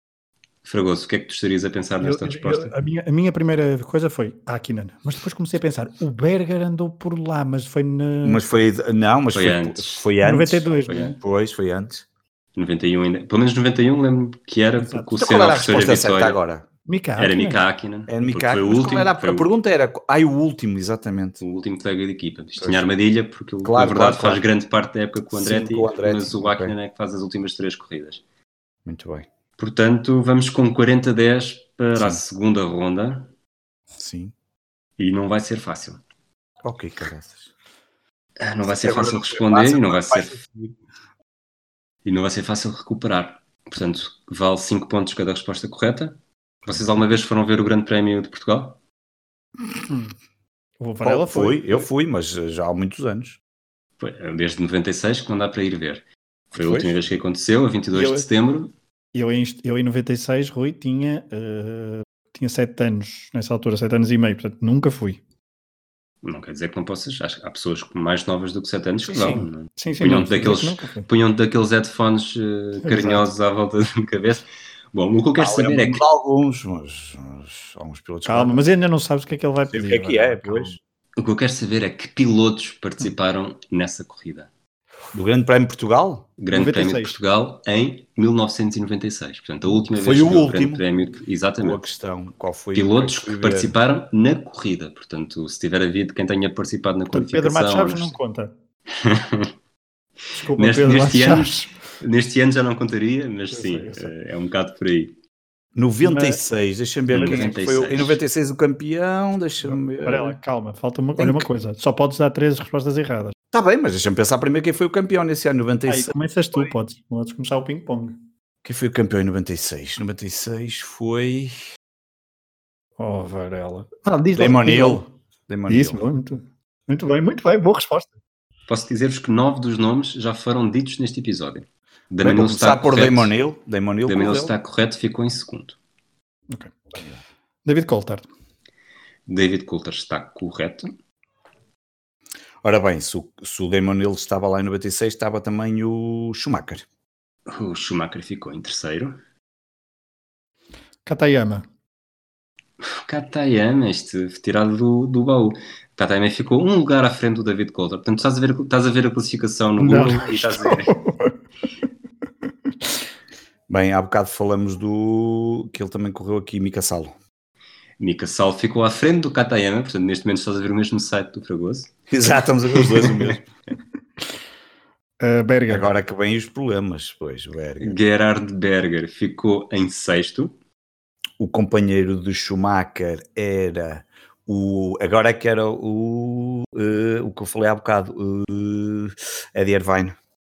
Fragoso, o que é que tu estarias a pensar eu- nesta eu- resposta? a, minha, a minha primeira coisa foi Akinen. Mas depois comecei a pensar, o Berger andou por lá, mas foi na Mas foi. Não, mas Foi foi, antes. Foi antes. 92. Foi não é? antes. Pois, foi antes. 91 ainda. Pelo menos 91 lembro que era Exato. porque o Então, qual era a Senna ofereceu a resposta certa vitória. agora? Mika Era Hakkinen. Mika Hakkinen. É porque Mika. Foi o mas qual último, era a, foi a o- pergunta era. Ai, o último, exatamente. o último colega de equipa. Isto Pois. tinha armadilha, porque ele, Claro, na claro, verdade claro. faz grande parte da época com o Sim, Andretti, com o Andretti, mas o ok. Hakkinen é que faz as últimas três corridas. Muito bem. Portanto, vamos com 40-10 para a Sim. segunda ronda Sim. e não vai ser fácil. Ok, caraças. Ah, Não vai ser Agora fácil não foi responder fácil, e não vai mas vai ser e não vai ser fácil recuperar. Portanto, vale 5 pontos cada resposta correta. Vocês alguma vez foram ver o Grande Prémio de Portugal? O Varela Oh, foi. Eu fui, mas eh, já há muitos anos. Foi, eh, Desde 96 que não dá para ir ver. Foi Pois. a é- última vez que aconteceu, a 22 E eu- de setembro. Eu em, eu em 96, Rui, tinha, eh, tinha 7 anos, nessa altura, 7 anos e meio, portanto nunca fui. Não quer dizer que não possas. Acho que há pessoas mais novas do que 7 anos que Sim, vão. sim. não- Sim, sim, um Punham não, daqueles- nunca fui. Punham-te daqueles headphones eh, carinhosos à volta da cabeça. Bom, o que eu quero Ah, saber é lembro-me que de alguns, mas, mas há uns pilotos. que Calma, não mas ainda não sabes o que é que ele vai sei pedir. o que é que Varela, é, pois. calma. O que eu quero saber é que pilotos participaram nessa corrida. Do Grande Prémio de Portugal? Grande 96. Prémio de Portugal em 1996. Portanto, a última Foi vez o que houve último. Grande Prémio, Boa exatamente. questão. Qual foi Pilotos qual foi que ver? participaram na corrida. Portanto, se tiver havido quem tenha participado na Portanto, Pedro Matos qualificação. Chaves não conta. Desculpa, Neste- Pedro neste Matos ano- Chaves. Neste ano já não contaria, mas Eu sim, sei, eu sei. eh, é um bocado por aí. 96, deixa-me ver Em quem é que foi. o- Em 96. 96 o campeão, deixa-me Varela, ver. calma, falta uma, eh, Tem olha uma que- coisa. Só podes dar três respostas erradas. Está Tá bem, mas deixa-me pensar primeiro quem foi o campeão nesse ano, Aí 96. começas tu, podes, podes começar o ping-pong. Quem foi o campeão em 96? 96 foi... Oh, Varela. Ah, diz lá. Damon Diz lá. Hill. Damon Isso, Hill. bom, muito, muito bem, muito bem, boa resposta. Posso dizer-vos que nove dos nomes já foram ditos neste episódio. Bem, Damon é vou Hill está começar por correto. Damon Hill. Damon Hill. Damon Hill correu. está correto, ficou em segundo. David Coulthard. David Coulter está correto. Ora bem, se o, se o Damon Hill estava lá em 96, estava também o Schumacher. O Schumacher ficou em terceiro. Katayama. Katayama, este tirado do, do baú. Katayama ficou um lugar à frente do David Coulter. Portanto, estás a ver, estás a ver a classificação no Não, Google e estás a ver. Bem, há bocado falamos do... que ele também correu aqui, Mika Salo. Mika Sal ficou à frente do Katayama. Portanto, neste momento estás a ver o mesmo site do Fragoso. Exato, estamos a ver os dois o mesmo. Uh, Berger. Agora que vêm os problemas, pois, Berger. Gerhard Berger ficou em sexto. O companheiro de Schumacher era o. Agora é que era o. eh, o que eu falei há bocado, uh, Eddie Irvine.